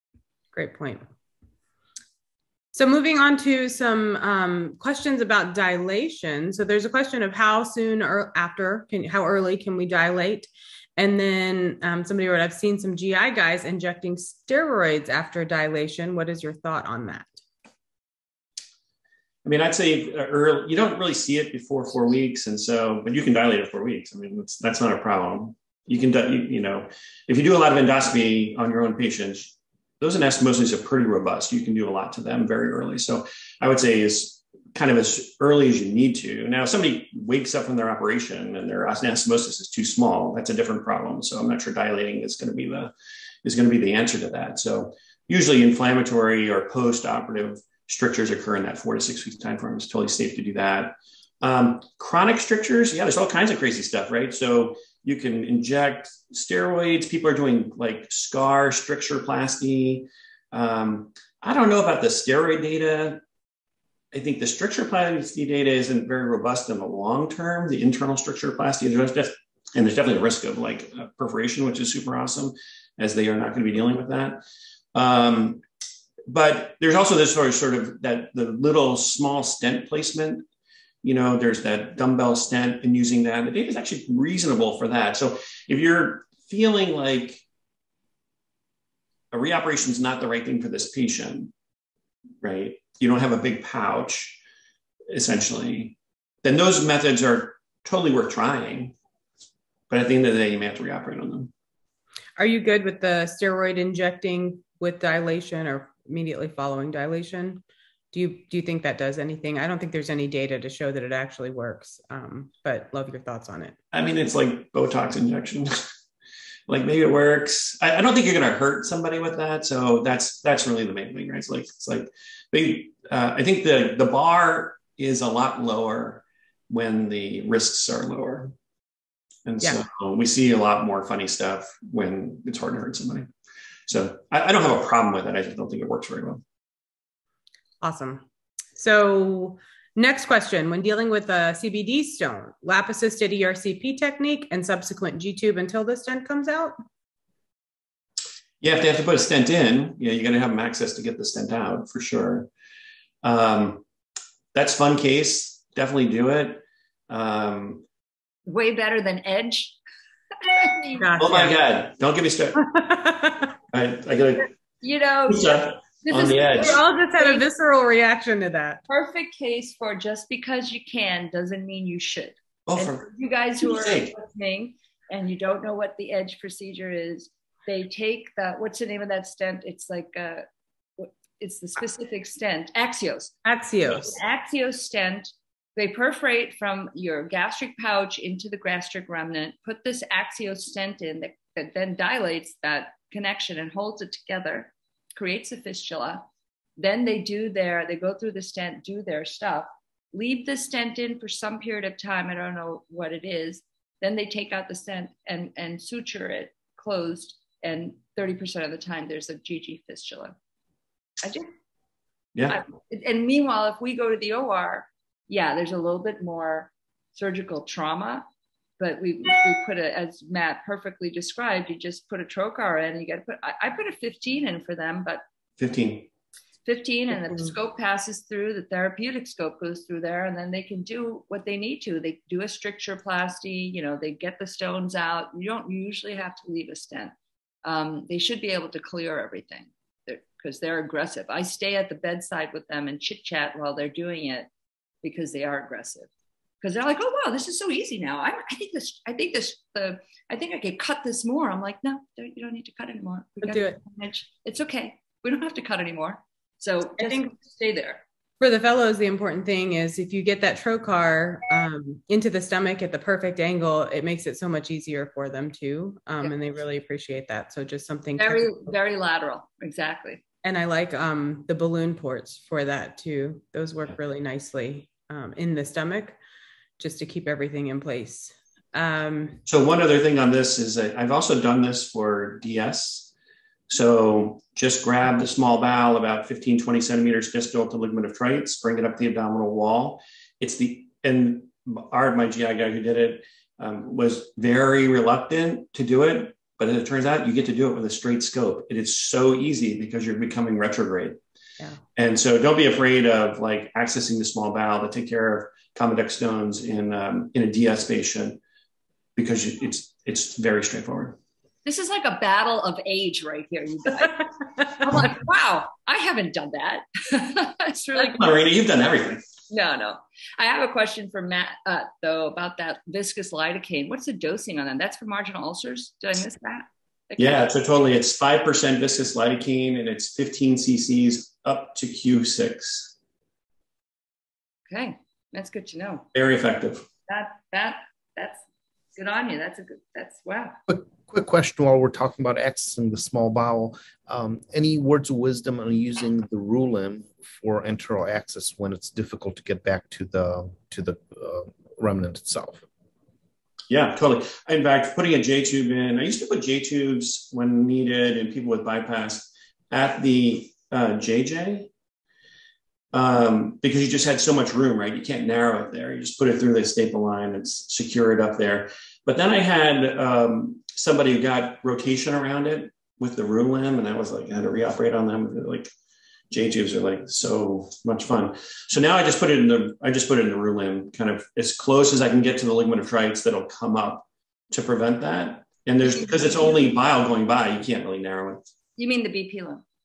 Great point. So moving on to some um, questions about dilation. So there's a question of how soon or after, can, how early can we dilate? And then um, somebody wrote, I've seen some GI guys injecting steroids after dilation. What is your thought on that? I mean, I'd say early, you don't really see it before four weeks. And so, but you can dilate at four weeks. I mean, that's, that's not a problem. You can, you know, if you do a lot of endoscopy on your own patients, those anastomoses are pretty robust. You can do a lot to them very early. So I would say is kind of as early as you need to. Now, if somebody wakes up from their operation and their anastomosis is too small, that's a different problem. So I'm not sure dilating is going to be the is going to be the answer to that. So usually inflammatory or post-operative strictures occur in that four to six weeks time frame. It's totally safe to do that. Um, chronic strictures, yeah, there's all kinds of crazy stuff, right? So you can inject steroids. People are doing like scar strictureplasty. Um, I don't know about the steroid data. I think the strictureplasty data isn't very robust in the long term. The internal strictureplasty, and there's definitely a risk of like perforation, which is super awesome, as they are not going to be dealing with that. Um, but there's also this sort of sort of that the little small stent placement you know, there's that dumbbell stent and using that. The data is actually reasonable for that. So if you're feeling like a reoperation is not the right thing for this patient, right? You don't have a big pouch, essentially, then those methods are totally worth trying. But at the end of the day, you may have to reoperate on them. Are you good with the steroid injecting with dilation or immediately following dilation? Do you do you think that does anything? I don't think there's any data to show that it actually works um, but love your thoughts on it. I mean it's like botox injection. Like maybe it works. I, I, don't think you're going to hurt somebody with that so that's that's really the main thing right? It's like it's like they uh, i think the the bar is a lot lower when the risks are lower. And yeah. so we see a lot more funny stuff when it's hard to hurt somebody. So I, I don't have a problem with it. I just don't think it works very well Awesome. So, next question when dealing with a CBD stone, lap assisted ERCP technique and subsequent G tube until the stent comes out? Yeah, if they have to put a stent in, yeah, you're going to have them access to get the stent out for sure. Um, that's fun case. Definitely do it. Um, Way better than Edge. oh my God. Don't get me started. I, I gotta, you know, this on the edge. We all just had a visceral reaction to that. Perfect case for just because you can doesn't mean you should. Oh, for you guys who are listening and you don't know what the edge procedure is, they take that. What's the name of that stent? It's like a, it's the specific stent, Axios. Axios. Axios stent. they perforate from your gastric pouch into the gastric remnant, put this axio stent in that, that then dilates that connection and holds it together, creates a fistula. Then they do their, they go through the stent, do their stuff, leave the stent in for some period of time. I don't know what it is. Then they take out the stent and, and suture it closed. And 30% of the time, there's a GG fistula. I just, Yeah. I, and meanwhile, if we go to the OR, yeah, there's a little bit more surgical trauma, but we, we put a, as Matt perfectly described, you just put a trocar in, and you got to put, I, I put a 15 in for them, but 15. 15 and the scope passes through the therapeutic scope goes through there and then they can do what they need to. They do a strictureplasty you know they get the stones out. You don't usually have to leave a stent. Um, they should be able to clear everything. Because they're, they're aggressive. I stay at the bedside with them and chit chat while they're doing it because they are aggressive because they're like oh wow this is so easy now I, I think this i think this the i think i could cut this more i'm like no you don't need to cut anymore Don't do it. damage. it's okay we don't have to cut anymore so I think- stay there. For the fellows, the important thing is if you get that trocar um, into the stomach at the perfect angle, it makes it so much easier for them too, um, Yeah. and they really appreciate that. So just something Very, technical. very lateral. Exactly. and I like um, the balloon ports for that too. Those work really nicely um, in the stomach, just to keep everything in place. Um, So one other thing on this is that I've also done this for DS. So just grab the small bowel about 15, 20 centimeters distal to ligament of Treitz, bring it up the abdominal wall. It's the, and our, my GI guy who did it um, was very reluctant to do it. But as it turns out, you get to do it with a straight scope. It is so easy because you're becoming retrograde. Yeah. And so don't be afraid of like accessing the small bowel to take care of common duct stones in, um, in a DS patient because it's it's very straightforward. This is like a battle of age right here, you guys. I'm like, wow, I haven't done that. it's really Marina, you've done everything. no, no. I have a question for Matt uh, though about that viscous lidocaine. What's the dosing on that? That's for marginal ulcers. Did I miss that? Okay. Yeah, so totally, it's five percent viscous lidocaine and it's 15 cc's up to Q6. Okay, that's good to know. Very effective. That that that's good on you. That's a good. That's wow. Quick question while we're talking about accessing the small bowel. Um, any words of wisdom on using the Roux limb for enteral access when it's difficult to get back to the to the uh, remnant itself? Yeah, totally. In fact, putting a J tube in, I used to put J tubes when needed and people with bypass at the uh, JJ um, because you just had so much room, right? You can't narrow it there. You just put it through the staple line and secure it up there. But then I had um, somebody who got rotation around it with the Roux limb, and I was like, I had to reoperate on them. Like J tubes are like so much fun. So now I just put it in the I just put it in the Roux limb, kind of as close as I can get to the ligament of Treitz that'll come up to prevent that. And there's because it's only bile going by, you can't really narrow it. You mean the BP limb?